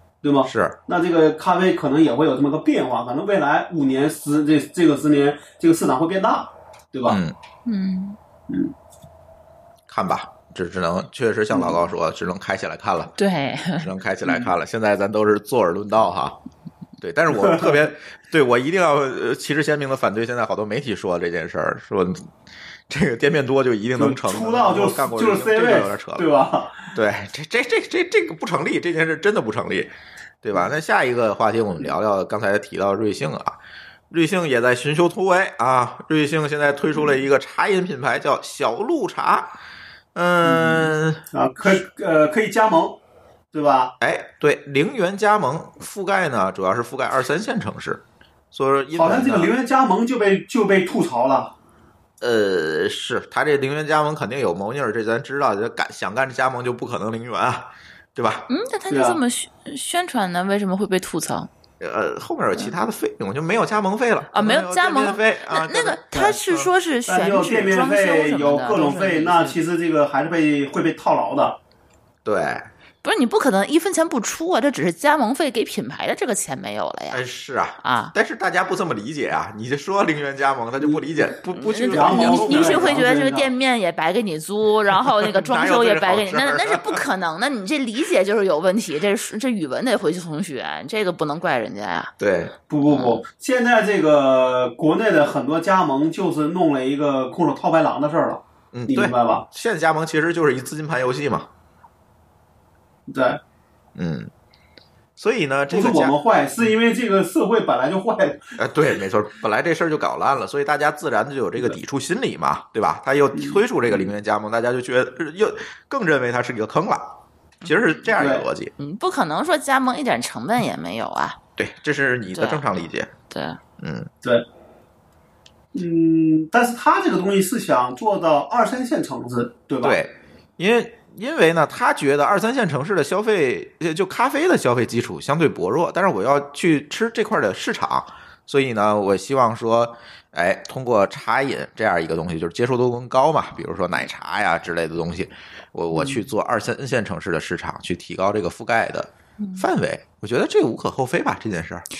对吗？是那这个咖啡可能也会有这么个变化，可能未来五年、十这这个十年，这个市场会变大，对吧？嗯，嗯，看吧，只只能确实像老高说，只能开起来看了。对，只能开起嗯来看了。现在咱都是坐而论道哈。对，但是 我特别对我一定要呃旗帜鲜明的反对现在好多媒体说这件事儿，说这个店面多就一定能就成，出道就能干过就是这 C 个位有点扯，了。对吧？对，这这这这这个不成立，这件事真的不成立，对吧？那下一个话题我们聊聊刚才提到瑞幸啊，瑞幸也在寻求突围啊，瑞幸现在推出了一个茶饮品牌叫小鹿茶，嗯，啊，可以呃可以加盟，对吧？哎，对，零元加盟覆盖呢，主要是覆盖二三线城市，所以说因为好像这个呢零元加盟就被就被吐槽了，呃，是他这零元加盟肯定有谋逆儿，这咱知道，这干想干加盟就不可能零元啊，对吧？嗯，但他就对啊这么宣宣传呢，为什么会被吐槽？呃，后面有其他的费用，就没有加盟费了啊没有有加盟店面费啊，那那个对他是说是但选有店址、面装修费什有么的，各种都是费，那其实这个还是被会被套牢的。对，不是你不可能一分钱不出啊，这只是加盟费给品牌的这个钱没有了呀哎，是啊。啊。但是大家不这么理解啊！你就说零元加盟，他就不理解，嗯不不去你加盟不你你理解是会觉得这加个盟店面也白给你租，然后那个装修也白给 你，哪有那这种事儿那是不可能的。你这理解就是有问题，这是这语文得回去重学，你这个不能怪人家呀。对，不不嗯不，现在这个国内的很多加盟就是弄了一个空手套白狼的事儿了，嗯，你对明，白吧？现加盟其实就是一资金盘游戏嘛，对，嗯，所以呢，这不个是加我们坏，是因为这个社会本来就坏了。呃，对，没错，本来这事儿就搞烂了，所以大家自然就有这个抵触心理嘛，对吧？他又推出这个零元加盟，大家就觉得又更认为它是一个坑了，其实是这样一个逻辑。嗯，不可能说加盟一点成本也没有啊。对，这是你的正常理解。对，嗯，嗯，但是他这个东西是想做到二三线城市，对吧？对，因为因为呢，他觉得二三线城市的消费，呃就咖啡的消费基础相对薄弱，但是我要去吃这块的市场，所以呢，我希望说，哎，通过茶饮这样一个东西，就是接受度更高嘛，比如说奶茶呀之类的东西，我我嗯去做二三线城市的市场，去提高这个覆盖的嗯范围，我觉得这无可厚非吧，这件事儿。